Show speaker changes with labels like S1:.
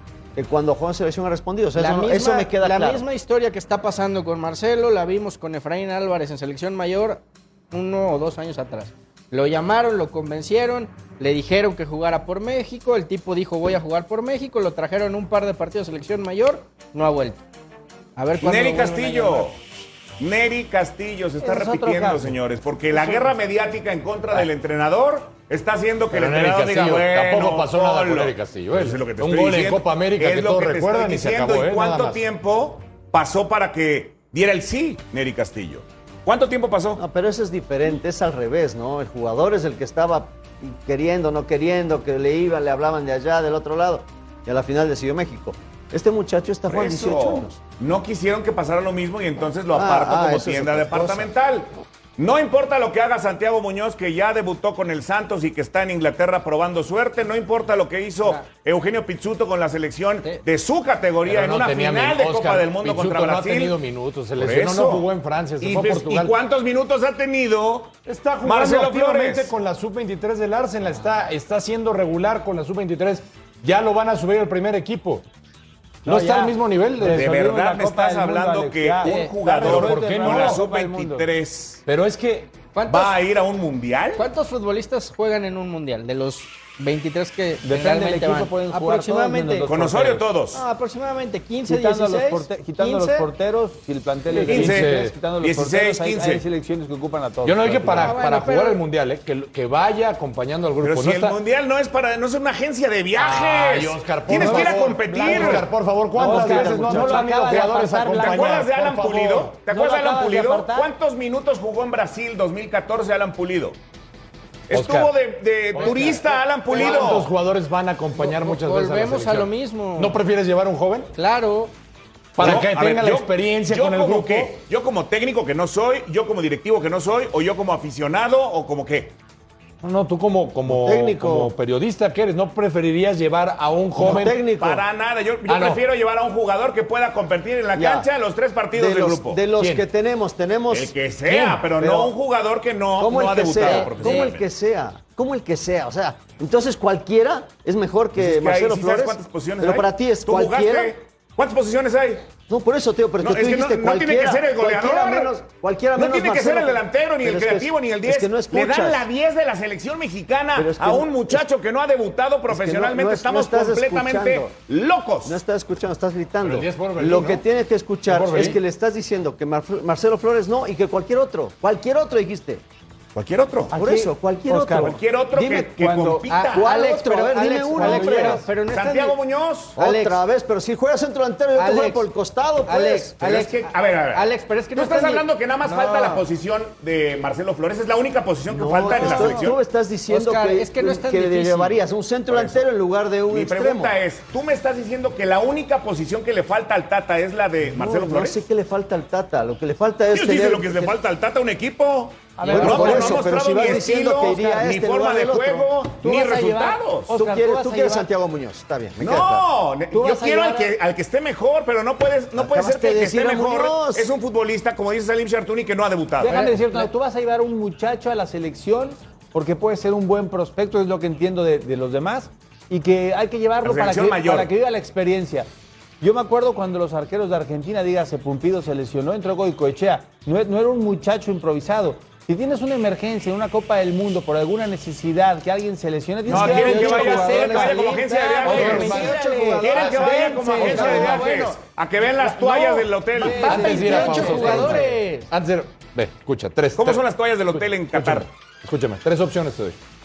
S1: Que cuando juega en selección ha respondido. O sea,
S2: La
S1: eso, no-
S2: misma-
S1: eso me queda
S2: la
S1: claro.
S2: misma historia que está pasando con Marcelo, la vimos con Efraín Álvarez en selección mayor uno o dos años atrás. Lo llamaron, lo convencieron, le dijeron que jugara por México, el tipo dijo voy a jugar por México, lo trajeron un par de partidos de selección mayor, no ha vuelto. A ver cuándo
S3: Neri
S2: lo vuelven a llamar.
S3: Castillo. Neri Castillo se está
S4: Ese es otro
S3: repitiendo,
S4: caso.
S3: señores, porque la guerra mediática en contra
S2: Ah.
S3: del entrenador está haciendo que
S5: Pero
S3: el
S5: Neri
S3: entrenador diga,
S5: Castillo,
S3: bueno,
S5: tampoco pasó nada con
S3: ponlo.
S5: Neri Castillo, ¿eh?
S3: Eso es lo que te
S5: Un
S3: estoy
S5: gol en
S3: diciendo.
S5: Copa América
S3: Es
S5: que
S3: lo
S5: todos
S3: te estoy
S5: recuerdan y se
S3: diciendo.
S5: acabó,
S3: ¿Y
S5: ¿eh?
S3: cuánto
S5: Nada más.
S3: tiempo pasó para que diera el sí Neri Castillo? ¿Cuánto tiempo pasó?
S1: No, pero eso es diferente, es al revés, ¿no? El jugador es el que estaba queriendo, no queriendo, que le iban, le hablaban de allá, del otro lado. Y a la final decidió México. Este muchacho está
S3: Por
S1: jugando
S3: eso,
S1: 18 años.
S3: No quisieron que pasara lo mismo y entonces lo
S1: Ah,
S3: aparto
S1: ah,
S3: como
S1: eso es
S3: tienda
S1: otra
S3: departamental. No importa lo que haga Santiago Muñoz, que ya debutó con el Santos y que está en Inglaterra probando suerte. No importa lo que hizo Eugenio Pizzuto con la selección de su categoría
S5: Pero
S3: en
S5: no
S3: una
S5: tenía
S3: final
S5: min-
S3: de Copa
S5: Oscar,
S3: del Mundo
S5: Pizzuto
S3: contra
S5: no ha
S3: Brasil.
S5: tenido minutos, se
S3: Por
S5: lesionó,
S3: eso.
S5: no jugó en Francia, se
S3: y,
S5: fue a
S3: ves-
S5: Portugal.
S3: ¿Y cuántos minutos ha tenido
S5: Está jugando
S3: Marcelo
S5: activamente
S3: Flores?
S5: con la sub-23 del Arsenal, está, está siendo regular con la sub-23. Ya lo van a subir al primer equipo. No,
S4: No,
S5: está
S4: ya.
S5: al mismo nivel.
S4: De
S3: De
S4: Salió en la
S3: verdad me
S4: Copa
S3: estás
S4: del Mundo,
S3: hablando
S4: Alex,
S3: que
S4: ya.
S3: un
S4: Eh,
S3: jugador
S4: claro, ¿por qué
S3: con
S4: no?
S3: la
S4: Copa del Mundo.
S3: sub-23
S5: Pero es que
S2: ¿Cuántos,
S3: va a ir a un mundial?
S2: ¿Cuántos futbolistas juegan en un mundial? De los 23 que
S4: Depende del
S2: generalmente
S4: equipo,
S2: van.
S4: pueden jugar
S2: aproximadamente,
S4: todos
S3: Con
S4: menos los
S3: Osorio
S4: porteros.
S3: todos.
S5: pues
S2: Ah, aproximadamente 15,
S4: Quitando, a
S2: 16.
S4: los, porte- quitando a los
S2: 15.
S4: porteros, si el plantel es de
S3: 15,
S4: 16, quitando los
S3: 16,
S4: porteros, hay-
S3: 15.
S4: Hay, selecciones que ocupan a todos.
S5: Yo no dije para,
S2: Ah, bueno,
S5: para jugar
S2: pero-
S5: el mundial, eh, que, que vaya acompañando al grupo.
S3: Pero si
S5: pues no
S3: el
S5: está-
S3: mundial no es para, no es una agencia de viajes.
S5: Ay, Oscar, por
S3: Tienes que ir a
S5: favor.
S3: competir.
S5: Oscar, por favor, ¿cuántas
S4: Oscar,
S5: veces no, no
S4: muchacho,
S5: lo han ido
S4: acabas de
S5: jugadores a
S4: apartar la-
S3: ¿Te
S5: acompañar?
S3: acuerdas de Alan
S5: Por favor.
S3: Pulido? ¿Te
S4: ¿No lo
S3: acuerdas de Alan
S4: acabas de
S3: Pulido?
S4: apartar?
S3: ¿Cuántos minutos jugó en Brasil 2014 Alan Pulido?
S5: Oscar.
S3: Estuvo de, de turista Alan
S5: ¿Cuántos
S3: Pulido.
S5: jugadores van a acompañar
S2: Vol-
S5: muchas veces?
S2: volvemos
S5: la
S2: a lo
S5: selección?
S2: mismo.
S5: ¿No prefieres llevar a un joven?
S2: Claro.
S5: Para
S3: No,
S5: que
S3: a
S5: tenga
S3: ver,
S5: la
S3: yo-
S5: experiencia
S3: yo
S5: con el
S3: como
S5: grupo.
S3: qué, yo como técnico que no soy, yo como directivo que no soy, o yo como aficionado, o como qué.
S5: No, no, tú como, como,
S6: técnico.
S5: como periodista que eres, ¿no preferirías llevar a un joven?
S6: técnico.
S3: Para nada. Yo, yo
S5: Ah, no.
S3: prefiero llevar a un jugador que pueda competir en la
S1: Ya.
S3: cancha los tres partidos
S1: de
S3: del
S1: los,
S3: grupo.
S1: de los
S5: ¿Quién?
S1: que tenemos, tenemos.
S3: El que sea, pero, no
S1: Pues, Pero-
S3: un jugador que no, no
S1: ¿Cómo el
S3: ha
S1: que
S3: debutado
S1: sea? ¿Cómo el
S3: profesionalmente.
S1: que sea? ¿Cómo el que sea? O sea, entonces cualquiera es mejor que
S3: Pues es que ahí
S1: Marcelo
S3: sí sabes
S1: Flores.
S3: ¿Cuántas posiciones
S1: pero
S3: hay.
S1: para ti es
S3: ¿Tú
S1: cualquiera.
S3: jugaste? ¿Cuántas posiciones hay?
S1: No, por eso, Teo, pero
S3: No,
S1: que
S3: es que
S1: tú
S3: no-
S1: dijiste
S3: no tiene que
S1: cualquiera,
S3: ser el goleador.
S1: Cualquiera menos, cualquiera
S3: no
S1: menos
S3: tiene que
S1: Marcelo.
S3: ser el delantero, ni el
S1: Pero es que es-
S3: creativo, ni el 10.
S1: Es que no
S3: Le dan
S1: escuchas.
S3: la 10 de la selección mexicana
S1: Pero es que
S3: a un
S1: no-
S3: muchacho que no ha debutado
S1: no-
S3: profesionalmente.
S1: no es- no
S3: Estamos
S1: estás
S3: completamente
S1: escuchando.
S3: locos.
S1: No estás escuchando, estás
S5: Pero
S1: gritando.
S5: el 10 por Orbelín,
S1: Lo
S5: ¿no?
S1: que tienes que escuchar
S5: Fue por
S1: es
S5: Orbelín.
S1: que le estás diciendo que Marf- Marcelo Flores no y que cualquier otro, cualquier otro dijiste.
S3: Cualquier otro.
S1: Por
S4: Aquí,
S1: eso, cualquier
S4: Oscar,
S1: otro.
S3: Cualquier otro
S1: Dime ah,
S3: que, que
S4: cuando-
S3: compita.
S1: ¿Cuál
S2: Alex,
S1: otro?
S2: pero,
S1: A ver, dime
S2: Alex,
S1: uno,
S2: Alex,
S1: hombre.
S2: pero, pero no estás
S3: Santiago
S2: ni-
S3: Muñoz.
S1: Otra vez, pero si juegas centro delantero, yo te
S2: Alex.
S1: juego por el costado, pues.
S2: Alex,
S3: Pero
S2: Alex,
S3: es que, a ver, a ver.
S2: Alex, pero es que
S3: Tú
S2: no
S3: estás
S2: estás ni-
S3: hablando que nada más
S2: No.
S3: falta la posición de Marcelo Flores. Es la única posición que
S1: No,
S3: falta en
S1: tú
S3: la
S1: estás-
S3: selección.
S1: Tú estás diciendo
S2: Oscar,
S1: que,
S2: es que no es tan
S1: que le
S2: difícil.
S1: llevarías un centro delantero en lugar de un
S3: Mi
S1: extremo.
S3: pregunta es, ¿tú me estás diciendo que la única posición que le falta al Tata es la de
S1: No,
S3: Marcelo
S1: no,
S3: Flores?
S1: sé qué le falta al Tata. Lo que le falta es
S3: Dios dice
S1: tener-
S3: lo que le falta al Tata a un equipo.
S1: ver,
S3: no,
S1: por
S3: no
S1: eso,
S3: ha
S1: pero
S3: mostrado
S1: si
S3: ni
S1: vas diciendo
S3: estilo,
S1: que iría a
S3: ni
S1: este
S3: forma
S1: lugar
S3: de
S1: del otro.
S3: juego,
S2: Tú
S3: ni
S2: vas a llevar-
S3: resultados.
S1: Tú
S2: Oscar,
S1: quieres,
S2: vas
S1: tú
S2: a
S1: quieres
S2: llevar-
S1: Santiago Muñoz. Está bien, me queda claro.
S3: No, ne-
S2: Tú
S3: yo
S2: vas a
S3: quiero al
S2: llevar a-
S3: que, al que esté mejor, pero no puedes, no puede ser
S1: Acabaste
S3: que el
S1: de
S3: que esté
S1: decir a
S3: mejor
S1: Muñoz.
S3: es un futbolista, como dice Salim Chartuni, que no ha debutado.
S4: Déjame decirte, algo, tú vas a llevar un muchacho a la selección porque puede ser un buen prospecto, es lo que entiendo de, de los demás, y que hay que llevarlo
S3: La
S4: para que,
S3: selección mayor.
S4: para que viva la experiencia. Yo me acuerdo cuando los arqueros de Argentina, dígase, Pumpido se lesionó, entró Goicoechea, no, e- no era un muchacho improvisado. Si tienes una emergencia en una Copa del Mundo por alguna necesidad, que alguien se lesione, tienes
S3: No,
S4: que
S3: quieren que
S4: llevar
S3: vaya a ser, que
S4: jugadores
S3: vaya
S4: ahí.
S3: como agencia de
S2: Vamos,
S3: viajes.
S2: veintiocho
S3: Quieren que vaya como
S2: Vence.
S3: agencia de
S2: No,
S3: viajes.
S2: bueno.
S3: A que vean las toallas
S2: No,
S3: del hotel.
S2: ve-
S5: Antes de ir a
S2: 28
S5: pausa,
S2: jugadores.
S5: Antes de- Ve, escucha, tres.
S3: ¿Cómo
S5: tres.
S3: son las toallas del hotel en Qatar?
S5: Escúchame, escúchame, tres opciones te doy.